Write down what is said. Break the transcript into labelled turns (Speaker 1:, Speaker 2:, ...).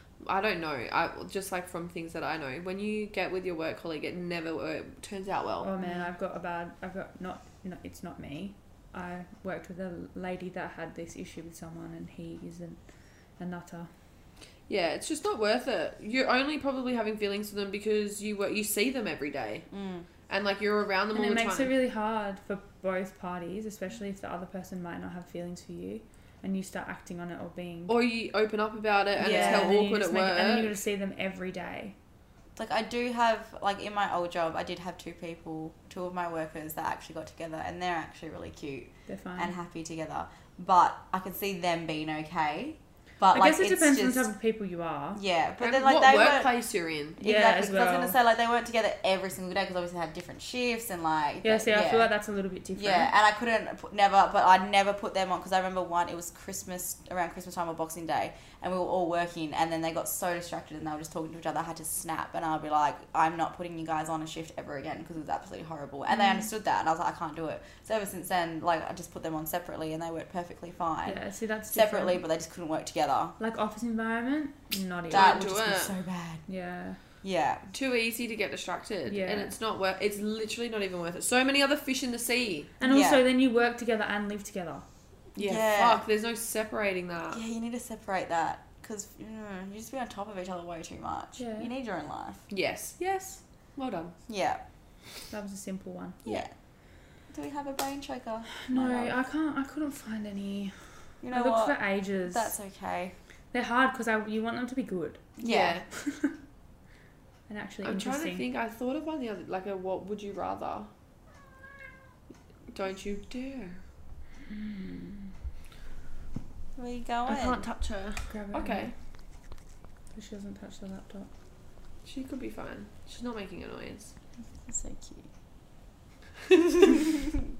Speaker 1: I don't know. I just like from things that I know. When you get with your Oh, work colleague, it never wor- uh, turns out well.
Speaker 2: Oh man, I've got a bad. I've got not. No, it's not me. I worked with a lady that had this issue with someone, and he is an, a nutter.
Speaker 1: Yeah, it's just not worth it. You're only probably having feelings for them because you were you see them every day,
Speaker 3: Mm.
Speaker 1: and like you're around them
Speaker 2: And
Speaker 1: all
Speaker 2: it
Speaker 1: the
Speaker 2: makes
Speaker 1: time.
Speaker 2: it really hard for both parties, especially if the other person might not have feelings for you, and you start acting on it or being.
Speaker 1: or you open up about it, and
Speaker 3: Yeah,
Speaker 1: it's
Speaker 2: and
Speaker 1: Oh, how
Speaker 2: then you
Speaker 1: awkward
Speaker 2: just
Speaker 1: it
Speaker 2: make And then you got
Speaker 1: works.
Speaker 2: to see them every day.
Speaker 3: Like I do have like in my old job, I did have two people, two of my workers that actually got together, and they're actually really cute
Speaker 2: They're fine.
Speaker 3: and happy together. But I can see them being okay. But
Speaker 2: I
Speaker 3: like
Speaker 2: guess it
Speaker 3: it's
Speaker 2: depends
Speaker 3: just,
Speaker 2: on the type of people you are.
Speaker 3: Yeah, but
Speaker 1: And
Speaker 3: then like
Speaker 1: what
Speaker 3: they weren't.
Speaker 1: workplace you're in?
Speaker 3: exactly.
Speaker 2: Yeah, as
Speaker 3: 'cause I was
Speaker 2: well.
Speaker 3: gonna say like they weren't together every single day because obviously they had different shifts and like.
Speaker 2: Yeah,
Speaker 3: they-
Speaker 2: see, I feel like that's a little bit different.
Speaker 3: Yeah, and I couldn't put, never, but I never put them on because I remember one. It was Christmas around Christmas time or Boxing Day, and we were all working, and then they got so distracted and they were just talking to each other. I had to snap, and I'd be like, "I'm not putting you guys on a shift ever again because it was absolutely horrible."
Speaker 2: Mm-hmm.
Speaker 3: And they understood that, and I was like, "I can't do it." So ever since then, like I just put them on separately, and they worked perfectly fine
Speaker 2: Yeah, see, that's
Speaker 3: separately,
Speaker 2: different.
Speaker 3: but they just couldn't work together.
Speaker 2: Like office environment, not even.
Speaker 3: That would
Speaker 1: do
Speaker 3: just be
Speaker 1: it.
Speaker 3: so bad.
Speaker 2: Yeah.
Speaker 3: Yeah.
Speaker 1: Too easy to get distracted,
Speaker 2: Yeah.
Speaker 1: and it's not worth. It's literally not even worth it. So many other fish in the sea.
Speaker 2: And
Speaker 3: Yeah.
Speaker 2: also, then you work together and live together.
Speaker 1: Yeah,
Speaker 3: Yeah.
Speaker 1: fuck. There's no separating
Speaker 2: Ah.
Speaker 1: that.
Speaker 3: Yeah, you need to separate that because mm, you just be on top of each other way too much.
Speaker 2: Yeah.
Speaker 3: You need your own life.
Speaker 1: Yes, yes. Well done.
Speaker 3: Yeah.
Speaker 2: That was a simple one.
Speaker 3: Yeah. Do we have a brain choker?
Speaker 2: No,
Speaker 3: Oh, no.
Speaker 2: I can't. I couldn't find any.
Speaker 3: You
Speaker 2: I
Speaker 3: know
Speaker 2: looked
Speaker 3: what?
Speaker 2: for ages.
Speaker 3: That's okay.
Speaker 2: They're hard because I you want them to be good
Speaker 3: Yeah.
Speaker 2: and actually
Speaker 1: I'm trying
Speaker 2: interesting.
Speaker 1: to think. I thought of one the other, like a what would you rather? Don't you dare.
Speaker 3: Where you going?
Speaker 1: touch her.
Speaker 2: Grab it
Speaker 1: Okay,
Speaker 2: Because she doesn't touch the laptop.
Speaker 1: she could be fine. She's not making a noise.
Speaker 3: That's so cute.